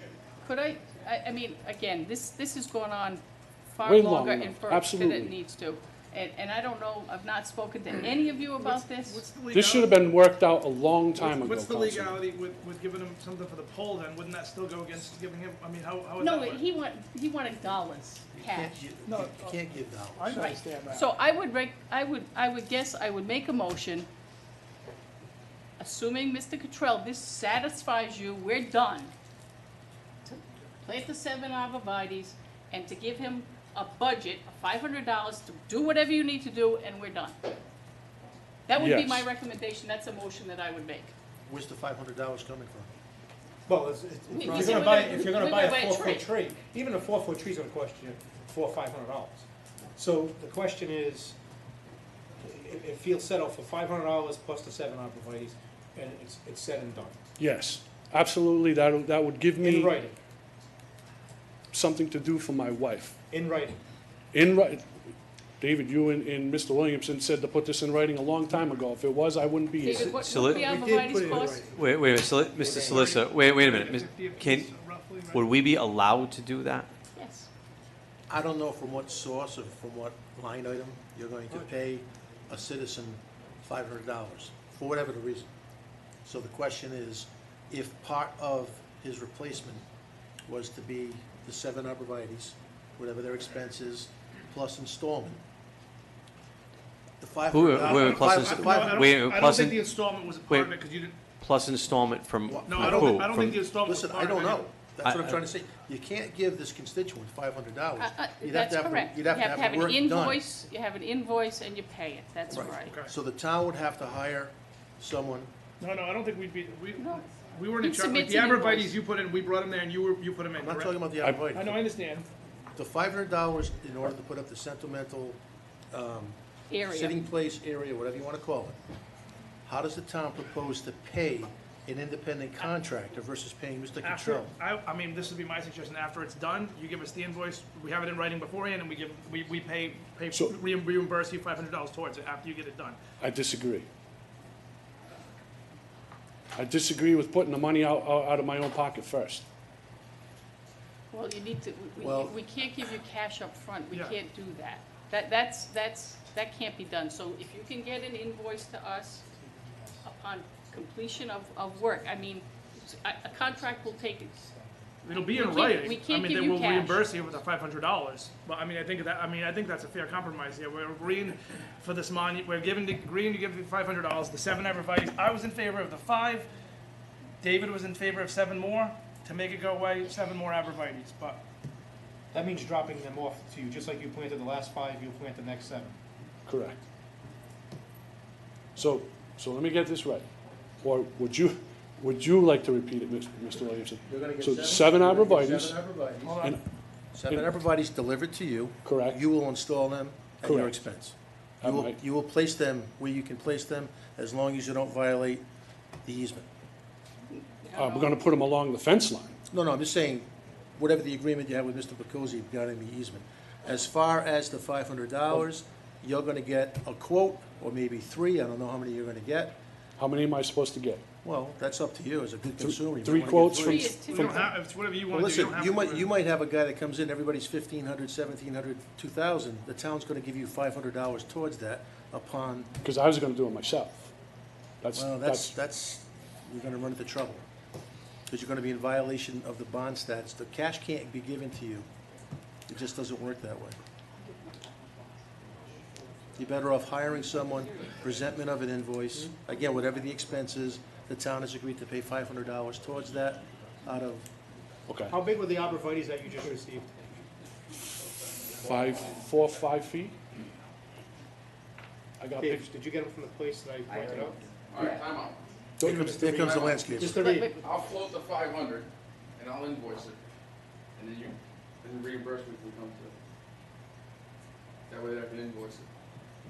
could I, I, I mean, again, this, this has gone on far Way longer long and enough, further than absolutely. it needs to. And, and I don't know, I've not spoken to any of you about this. This should have been worked out a long time ago, What's the Councilman. legality with, with giving him something for the poll then? Wouldn't that still go against giving him, I mean, how, how would that No, work? he want, he wanted dollars, you cash. can't give, No, uh, you can't give dollars. I Right. understand that. So I would rec, I would, I would guess I would make a motion, assuming, Mr. Cottrell, this satisfies you, we're done. To Plant the seven arborvitae's and to give him a budget of five hundred dollars to do whatever you need to do, and we're done. That would be Yes. my recommendation, that's a motion that I would make. Where's the five hundred dollars coming from? Well, it's, it's, We- if we you're said gonna we're buy, gonna- if you're gonna we're buy gonna a buy a four foot tree, even a four foot tree's gonna cost you four, or five hundred dollars. So the question is, it, it feels settled for five hundred dollars plus the seven arborvitae's, and it's, it's said and done, Yes, absolutely, that, that would give in me writing, something to do for my wife. in writing. In writing, David, you and, and Mr. Williamson said to put this in writing a long time ago. If it was, I wouldn't be here. David, what so would let- the We did put it arborvitae's in cost? writing. Wait, wait, a minute, soli- Mr. Solicitor, wait, wait a minute. Miss- 50 apiece, Can, roughly, right? would we be allowed to do that? Yes, I don't know from what source or from what line item you're going to pay a citizen five hundred dollars, for whatever the reason. So the question is, if part of his replacement was to be the seven arborvitae's, whatever their expense is, plus installment, the five Who- hundred who- dollars. plus inst- No, I don't, Wait, I don't plus think in- the installment was a part of wait. it, cause you didn't, Plus installment from Well, no, from I don't think, who? I don't From- think the installment was Listen, I part of it. don't know. That's what I- I'm trying to say. You can't give this constituent five hundred dollars. Uh, uh, that's correct. You'd have to have the work an done. invoice, you have an invoice and you pay it, that's right. Okay. So the town would have to hire someone, No, no, I don't think we'd be, we, No. we weren't in He charge, like submits the an invoice. arborvitae's you put in, we brought them there and you were, you put them in, I'm not correct? talking about the I- I know, I arborvitae. understand. The five hundred dollars in order to put up the sentimental Area. sitting place area, whatever you wanna call it. How does the town propose to pay an independent contractor versus paying Mr. After, Cottrell? I, I mean, this would be my suggestion, after it's done, you give us the invoice, we have it in writing beforehand, and we give, we, we pay, pay, So- reimburse you five hundred dollars towards it after you get it done. I disagree. I disagree with putting the money out, out out of my own pocket first. Well, you need to, we- we, Well- we can't give you cash up front. we Yeah. can't do that. That, that's, that's, that can't be done, so if you can get an invoice to us upon completion of, of work, I mean, a, a contract will take, It'll be in can't- writing. we can't I mean, give they you will cash. reimburse you with the five hundred dollars. But I mean, I think that I mean, I think that's a fair compromise here. We're agreeing for this money. We're giving the, agreeing to give the five hundred dollars. The seven everybody's. I was in favor of the five. David was in favor of seven more to make it go away. Seven more arborvitae's, but That means dropping them off to you, just like you planted the last five, you'll plant the next seven. Correct. So, so let me get this right. Or would you, would you like to repeat it, Mr. Mr. Williamson? You're gonna get So seven you're gonna get arborvitae's, Seven arborvitae's. hold on. Seven arborvitae's delivered to you. Correct. You will install them at your Correct. expense. I You will, might. you will place them where you can place them, as long as you don't violate the easement. uh, we're gonna put them along the fence line. No, no, I'm just saying, whatever the agreement you have with Mr. Pacozzi regarding the easement. As far as the five hundred dollars, you're gonna get a quote, or maybe three, I don't know how many you're gonna get. How many am I supposed to get? Well, that's up to you as a good consumer. You might Three wanna get quotes three from, is too we don't from, have. It's whatever you Well, want to do. listen, don't have you to might, do it. you might have a guy that comes in, everybody's fifteen hundred, seventeen hundred, two thousand, the town's gonna give you five hundred dollars towards that upon, because I was gonna do it myself. That's, well, that's, that's, that's, you're gonna run into trouble. Because you're gonna be in violation of the bond stats, the cash can't be given to you, it just doesn't work that way. You're better off hiring someone, presentment of an invoice, again, whatever the expense is, the town has agreed to pay five hundred dollars towards that out of okay. How big were the arborvitae's that you just received? Five, four, five feet? I got Dave, pictures. did you get them from the place that I rented out? All right, time out. Here comes, here comes the landscaper. Just the Wait, re- wait, I'll float the five hundred and I'll invoice it. And then you, and the reimbursement can come to. That way I can invoice it.